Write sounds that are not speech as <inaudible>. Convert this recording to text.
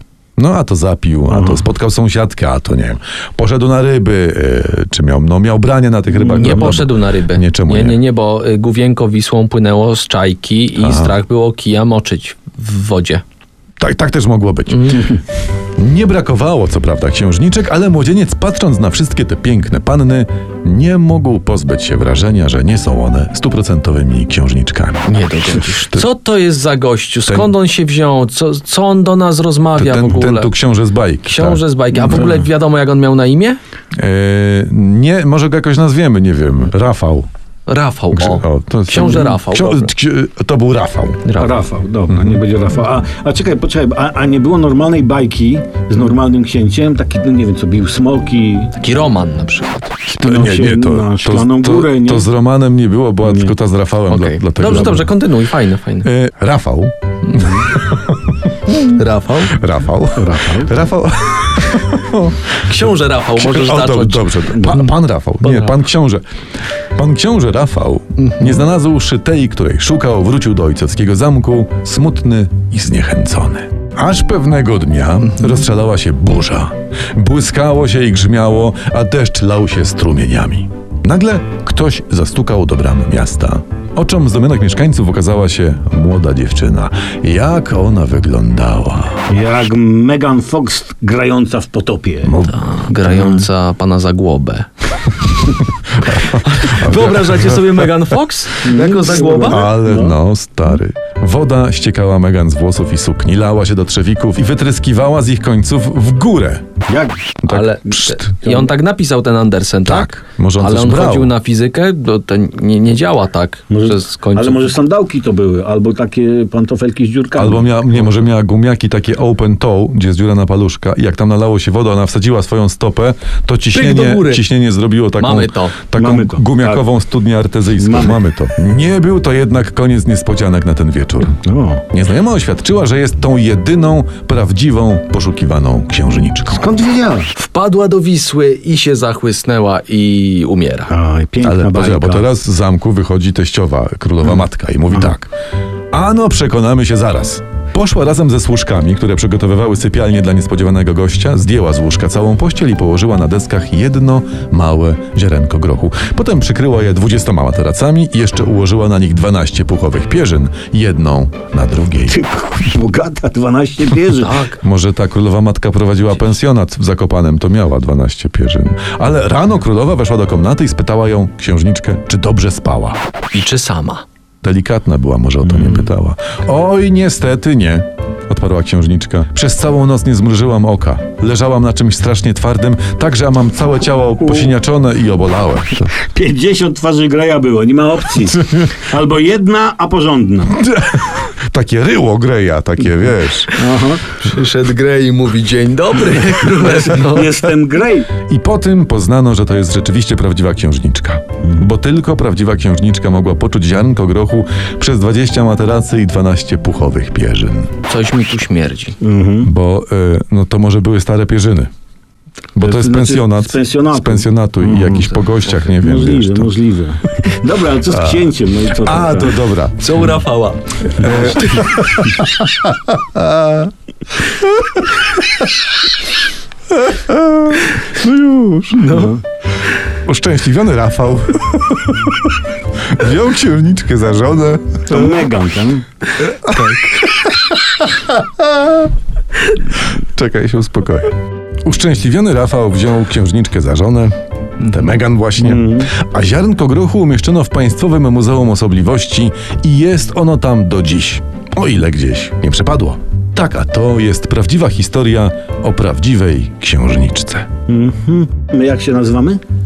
No a to zapił, a Mhm. to spotkał sąsiadkę, a to nie wiem. Poszedł na ryby, y, czy miał, no, miał branie na tych rybach. No, Nie prawda? poszedł na ryby. Nie, czemu nie, nie? nie, nie, bo y, główienko Wisłą płynęło z czajki i strach było kija moczyć w wodzie. Tak, tak też mogło być. Mhm. Nie brakowało co prawda księżniczek, ale młodzieniec patrząc na wszystkie te piękne panny, nie mógł pozbyć się wrażenia, że nie są one stuprocentowymi księżniczkami. Nie dogodzisz. Co to jest za gościu? Skąd on się wziął? Co, co on do nas rozmawia w ten, ogóle? ten tu książę z bajki. Książę tak. z bajki. A w ogóle wiadomo, jak on miał na imię? E, nie, może go jakoś nazwiemy, nie wiem. Rafał. Rafał. Grze- O. to- Książę Rafał. Ksią- dobra. ksi- to był Rafał. Rafał, dobra, Mhm. nie będzie Rafał. A, a czekaj, poczekaj, a, a nie było normalnej bajki z normalnym księciem? Taki, no nie wiem co, bił smoki, Taki Roman na przykład. To, Wspinał No się na szklaną to, górę, nie? to z Romanem nie było, była tylko ta z Rafałem. Okej. Dla, dlatego Dobrze, dobrze, kontynuuj. Fajne, fajne. E, Rafał. Y, Rafał. Rafał. Rafał. E, Rafał. Książę Rafał, możesz O, dobrze, zacząć. dobrze. Pan, pan Rafał. nie, Rafał. Mhm. pan książę. Pan książę Rafał, nie znalazłszy tej, której szukał, wrócił do ojcowskiego zamku, smutny i zniechęcony. Aż pewnego dnia Mhm. rozstrzelała się burza. Błyskało się i grzmiało, a deszcz lał się strumieniami. Nagle ktoś zastukał do bram miasta. Oczom znamionych mieszkańców okazała się młoda dziewczyna. Jak ona wyglądała? jak Megan Fox grająca w potopie. No. Grająca pana <laughs> za głowę. Wyobrażacie sobie Megan Fox jako zagłoba? Ale no, stary. Woda ściekała Megan z włosów i sukni, lała się do trzewików i wytryskiwała z ich końców w górę. Jak Tak, Ale pszt. i on tak napisał ten Andersen, tak? Tak, może on Ale coś on brał. chodził na fizykę, to, to nie, nie działa tak Może- przez końców. Ale może sandałki to były, albo takie pantofelki z dziurkami. Albo miała, nie, może miała gumiaki takie open toe, gdzie jest dziura na paluszka i jak tam nalało się woda, ona wsadziła swoją stopę, to do ciśnienie, góry. ciśnienie zrobiło taką, Mamy to. taką Mamy to, tak. gumiakową studnię artezyjską. Mamy. Mamy to. Nie był to jednak koniec niespodzianek na ten wieczór. O. Nieznajoma oświadczyła, że jest tą jedyną, prawdziwą, poszukiwaną księżniczką. Skąd wiedziałeś? Wpadła do Wisły i się zachłysnęła i umiera. Aj, piękna Ale bajka. poczekaj, bo teraz z zamku wychodzi teściowa, królowa matka i mówi tak. Ano, przekonamy się zaraz. Poszła razem ze służkami, które przygotowywały sypialnię dla niespodziewanego gościa, zdjęła z łóżka całą pościel i położyła na deskach jedno małe ziarenko grochu. Potem przykryła je dwudziestoma materacami i jeszcze ułożyła na nich 12 puchowych pierzyn, jedną na drugiej. Ty, kurwa, bogata, 12 bierze. Tak. Może ta królowa matka prowadziła pensjonat w Zakopanem, to miała 12 pierzyn. Ale rano królowa weszła do komnaty i spytała ją, księżniczkę, czy dobrze spała. I czy sama? Delikatna była, może o to nie pytała. Oj, niestety nie, odparła księżniczka. Przez całą noc nie zmrużyłam oka. Leżałam na czymś strasznie twardym, tak że mam całe ciało posiniaczone i obolałe. 50 twarzy graja było, nie ma <laughs> opcji. Albo jedna, a porządna. <laughs> Takie ryło greja, takie wiesz. Aha. Przyszedł Grey i mówi dzień dobry, <laughs> królewno. Jestem grej. I po tym poznano, że to jest rzeczywiście prawdziwa księżniczka. Bo tylko prawdziwa księżniczka mogła poczuć ziarnko grochu przez 20 materacy i 12 puchowych pierzyn. Coś mi tu śmierdzi. Bo y, no to może były stare pierzyny. Bo to jest Znaczy, pensjonat. z pensjonatu. Mhm. Z pensjonatu i jakiś po gościach, nie wiem. Wiesz, Możliwe, to. możliwe. Dobra, ale co z księciem? No i co A, tam? to dobra. Co u Rafała? No już. No. Uszczęśliwiony <laughs> Rafał. Wziął księżniczkę za żonę. To Megan, tak? tam. Czekaj, się uspokoję. Uszczęśliwiony Rafał wziął księżniczkę za żonę. tę Megan właśnie. A ziarnko grochu umieszczono w Państwowym Muzeum Osobliwości i jest ono tam do dziś. O ile gdzieś nie przepadło. Taka to jest prawdziwa historia o prawdziwej księżniczce. Mhm. My jak się nazywamy?